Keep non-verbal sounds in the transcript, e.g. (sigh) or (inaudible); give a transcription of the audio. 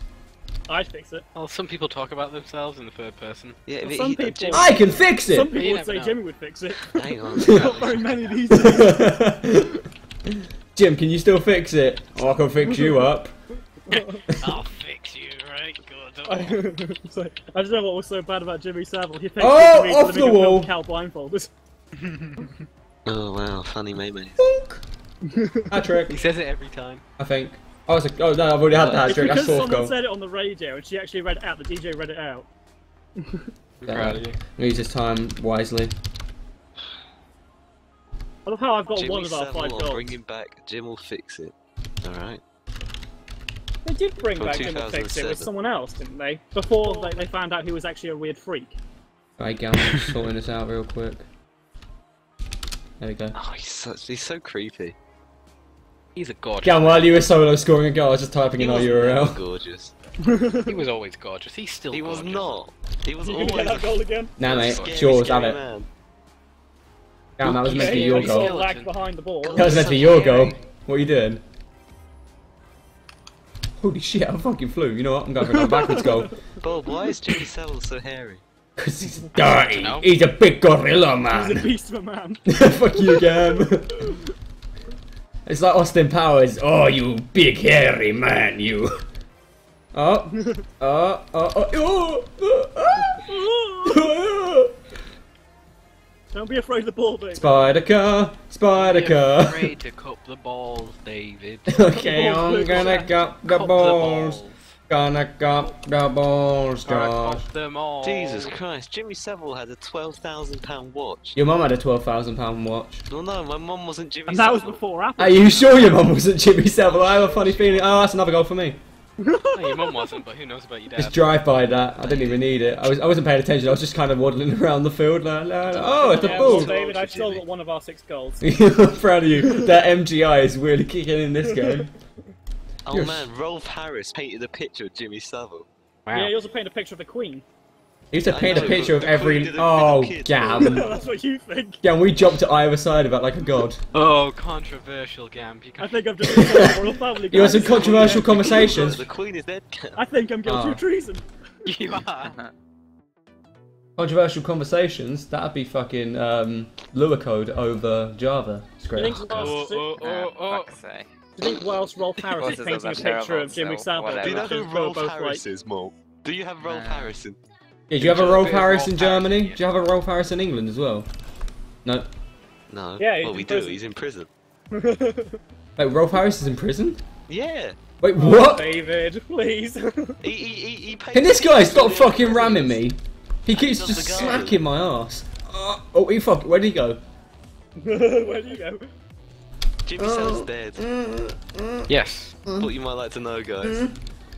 I'd fix it. Well, some people talk about themselves in the third person. Yeah, Well, some he, uh, people- Jim- I can fix it. Some people would say know. Jimmy would fix it. (laughs) Hang on. Not very many of these. Jim, can you still fix it? Oh, I can fix you up. I'll fix you, right? Good. I, it's like, I just know what was so bad about Jimmy Savile. He thinks Oh, Jimmy off the make a film wall. Cal blindfolded. (laughs) Oh wow, funny May May. Bonk. (laughs) Hat trick, He says it every time. I think. Oh, it's a, oh no, I've already had the hat It's trick. That's because someone goal. said it on the radio and she actually read it out. The DJ read it out. I'm Yeah. proud of you. Use his time wisely. I love how I've got Jimmy one of our five I'll goals. bring him back. Jim will fix it. Alright. They did bring From back Jim and Fix it 2007. with someone else, didn't they? Before they, they found out he was actually a weird freak. Right, Gam, I'm sorting this out real quick. There we go. Oh, he's such, he's so creepy. He's a god. Gam, while you were solo scoring a goal, I was just typing in our wasn't URL. gorgeous. (laughs) He was always gorgeous. He's still He was not. He was You always can get that a goal again. Nah, mate, scary, it's yours, have scary it. man. Gam, that was meant to be your goal. got lagged behind the ball. That was meant to be your goal. What are you doing? Holy shit, I fucking flew. You know what? I'm going for another backwards goal. (laughs) Bob, why is Jimmy Savile so hairy? Because he's dirty. He's a big gorilla, man. He's a man. beast of a man. (laughs) (laughs) Fuck you, Gam. it's like Austin Powers. Oh, you big hairy man, you. Oh, oh, oh, oh, oh, oh. Don't be afraid of the ball, baby. Spider car, spider Be car. afraid (laughs) to cup the balls, David. (laughs) Okay, I'm gonna cup the Cup balls. Gonna cup the balls, Alright, Josh. cup them all. Jesus Christ, Jimmy Savile had a £12,000 watch. Your mum had a twelve thousand pound watch. Well, no, my mum wasn't Jimmy And that was before Apple. Are you sure your mum wasn't Jimmy Savile? I have a funny feeling. Oh, that's another goal for me. No, your mum wasn't, but who knows about your dad? Just drive by that. I didn't even need it. I was I wasn't paying attention. I was just kind of waddling (laughs) around the field. Like, la, la. Oh, it's a Yeah, ball. David, I've still got one of our six goals. (laughs) I'm proud of you. That MGI is really kicking in this game. Oh Yes. man, Rolf Harris painted a picture of Jimmy Savile. Wow. Yeah, he also painted a picture of the Queen. He used to I paint a picture of every. Oh, fit the. Gam. That's what you think. Gam, we jumped to either side of it like a god. Oh, controversial, Gamp. You I think I've just a royal (laughs) family. You want some guys. controversial conversations? (laughs) The Queen is dead. I think I'm guilty Ah. of treason. (laughs) you are. Controversial conversations? That'd be fucking um, Lua code over Java Do you script. think Oh, whilst, oh, oh, oh. fuck's sake. do you think whilst Rolf Harris is painting a picture of Jimmy so Savile. Do you know who both Rolf like- Harris is, Mo? Do you have Rolf Nah. Harrison? Yeah, do you have a There's Rolf Harris in Germany? in Do you have a Rolf Harris in England as well? No. No. Yeah, well, in we prison. do. He's in prison. (laughs) Wait, Rolf Harris is in prison? Yeah. Wait, oh, what? David, (laughs) please. He, he, he, he paid Can this guy stop fucking ramming me? He keeps Does just the smacking my ass. Uh, oh, he fuck. Where'd he go? (laughs) Where do he go? Jimmy Savile's dead. Uh, uh, uh. Yes. Thought you might like to know, guys. Mm-hmm.